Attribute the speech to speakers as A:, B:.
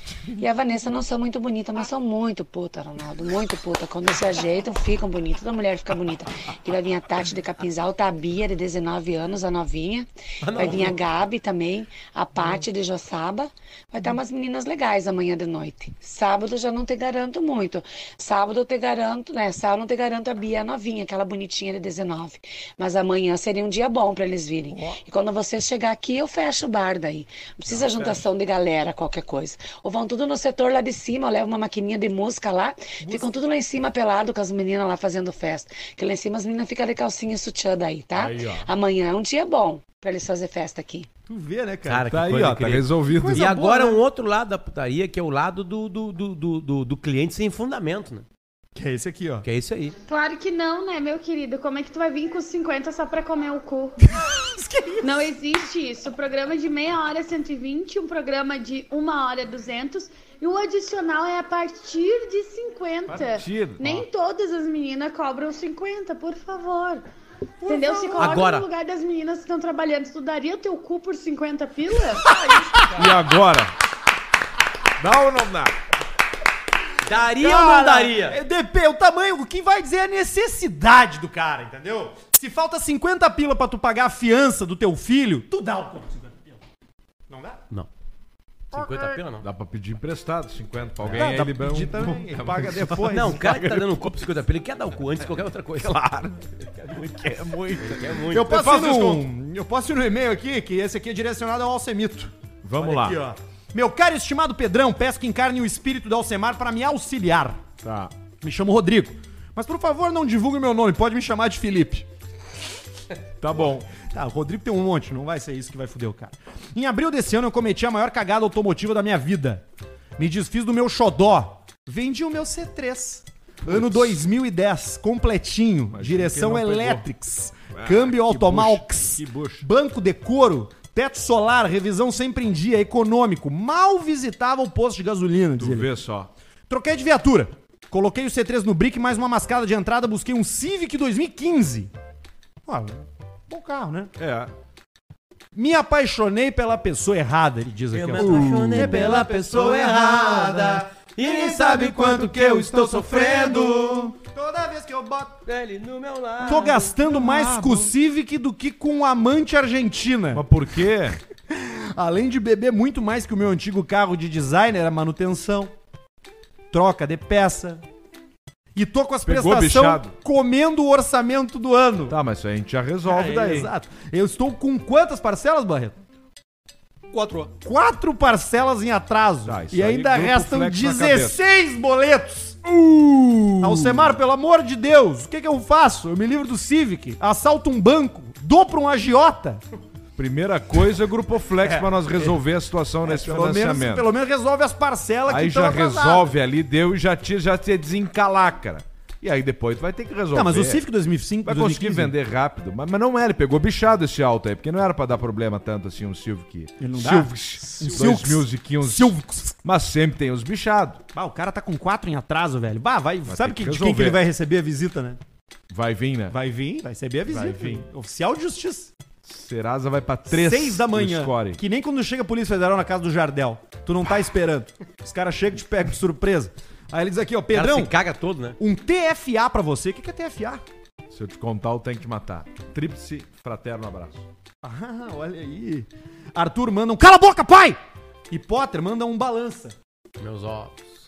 A: E a Vanessa não são muito bonitas, mas são muito puta, Ronaldo, muito puta. Quando se ajeitam, ficam bonitas, toda mulher fica bonita. E vai vir a Tati de Capinzal, tá a Bia, de 19 anos, a novinha. Vai vir a Gabi também, a Pati de Joçaba. Vai estar umas meninas legais amanhã de noite. Sábado eu já não te garanto muito. Sábado eu te garanto, né? Sábado eu te garanto a Bia é novinha, aquela bonitinha de 19. Mas amanhã seria um dia bom para eles virem. E quando você chegar aqui, eu fecho o bar daí. Não precisa juntação de galera, qualquer coisa. Ou vão tudo no setor lá de cima, eu levo uma maquininha de música lá, ficam tudo lá em cima pelado com as meninas lá fazendo festa. Que lá em cima as meninas ficam de calcinha e sutiã daí, tá? amanhã é um dia bom para eles fazer festa aqui.
B: Tu vê, né,
C: Cara,
B: cara?
C: que coisa incrível.
D: tá resolvido.
B: Coisa
C: e
B: boa,
C: agora
B: né?
C: um outro lado da putaria, que é o lado do, do, do, do, do- do cliente sem fundamento, né?
B: Que é esse aqui, ó.
C: Que é isso aí.
E: Claro que não, né, meu querido? Como é que tu vai vir com 50 só pra comer o cu? Não existe isso. O programa de meia hora é 120, um programa de uma hora é 200 e o adicional é a partir de 50.
D: Partir, ó.
E: Nem todas as meninas cobram 50, por favor. Entendeu? Se coloca
C: Agora.
E: no lugar das meninas que estão trabalhando. Estudaria teu cu por 50 pila?
D: E agora? Dá ou não dá?
C: Daria ou
B: Cara,
C: não daria?
B: é DP, o tamanho, o que vai dizer é a necessidade do cara, entendeu? Se falta 50 pila pra tu pagar a fiança do teu filho, tu dá o cu. de 50 pila. Não dá?
C: 50 pila, não.
D: Dá pra pedir emprestado, 50 pra alguém,
B: Dá,
D: aí
B: dá
D: ele
B: pra
D: dá um-
B: pedir também, ele paga depois.
C: Não, o cara que tá dando um copo de 50 pila, ele quer dar o cu antes de qualquer outra coisa. Claro. Quer muito, quer muito.
B: eu posso,
D: faço
B: ir num,
D: desconto.
B: eu posso ir no e-mail aqui, que esse aqui é direcionado ao Alcemito.
D: Vamos
B: Olha
D: lá.
B: aqui, ó. Meu caro e estimado Pedrão, peço que encarne o espírito do Alcemar para me auxiliar.
D: Tá.
B: Me chamo Rodrigo. Mas por favor, não divulgue meu nome, pode me chamar de Felipe.
D: Tá bom.
B: Tá, o Rodrigo tem um monte, não vai ser isso que vai foder o cara. Em abril desse ano eu cometi a maior cagada automotiva da minha vida. Me desfiz do meu xodó. Vendi o meu C3. Ano 2010, completinho. direção
D: quem não pegou.
B: Electrics. câmbio Automalx.
D: bucha, que bucha.
B: Banco de couro. Teto solar, revisão sempre em dia, econômico. Mal visitava o posto de gasolina, diz
D: Tu
B: ele.
D: vê só.
B: Troquei de viatura. Coloquei o C3 no brick, mais uma mascada de entrada, busquei um Civic 2015. Ó, bom carro, né?
D: É.
B: Me apaixonei pela pessoa errada, ele diz aqui. ó.
C: apaixonei
B: pela pessoa errada,
C: E nem sabe quanto que eu estou sofrendo.
B: Toda vez que eu boto.
C: Ele no meu lado.
B: Tô gastando mais
C: Ah,
B: com o Civic do que com o amante argentina.
D: Mas por quê?
B: Além de beber muito mais que o meu antigo carro de designer, a manutenção, troca de peça. E tô com as
D: Pegou
B: prestações
D: bichado.
B: comendo o orçamento do ano.
D: Tá, mas isso aí a gente já
B: Ah,
D: resolve
B: é,
D: daí.
B: Exato. Eu estou com quantas parcelas, Barreto? Quatro. Quatro parcelas em atraso.
D: Tá, isso
B: e
D: aí,
B: ainda
D: grupo
B: restam
D: flex na Uh!
B: 16 boletos. Alcemar, pelo amor de Deus, o que, que eu faço? Eu me livro do Civic, assalto um banco, dou pra um agiota.
D: Primeira coisa é Grupo Flex pra nós resolver a situação nesse
B: É, Pelo menos,
D: financiamento.
B: pelo menos resolve as parcelas
D: Aí
B: estão
D: já
B: atrasadas.
D: resolve ali, deu e já te, já te desencalar, cara. E aí depois tu vai ter que resolver.
B: Tá, mas o Civic 2005
D: Vai conseguir
B: 2015,
D: vender rápido. Mas, mas não era, ele pegou bichado esse alto aí, porque não era pra dar problema tanto assim um Silvic.
B: Ele não dá?
D: Silvics.
B: Um Silvics.
D: 2015.
B: Silvics.
D: Mas sempre tem os bichados.
B: Bah, o cara tá com quatro em atraso, velho. Bah, vai, sabe
D: tem
B: que, de quem
D: que
B: que
D: resolver.
B: ele vai receber a visita, né?
D: Vai vir, né?
B: Vai vir, vai receber a visita.
D: Vai vir.
B: Oficial de justiça.
D: Serasa vai pra 3
B: Seis da manhã.
D: Score.
B: Que nem quando chega a Polícia Federal na casa do Jardel. Tu não tá esperando. Os caras chegam e te pegam de surpresa. Aí ele diz aqui, ó,
C: O cara
B: Pedrão,
C: se caga todo, né?
B: um TFA pra você. O que, que é TFA?
D: Se eu te contar, eu tenho que matar. Tríplice, fraterno abraço.
B: Ah, olha aí. Arthur manda um cala a boca, pai! E Potter manda um balança.
C: Meus ovos.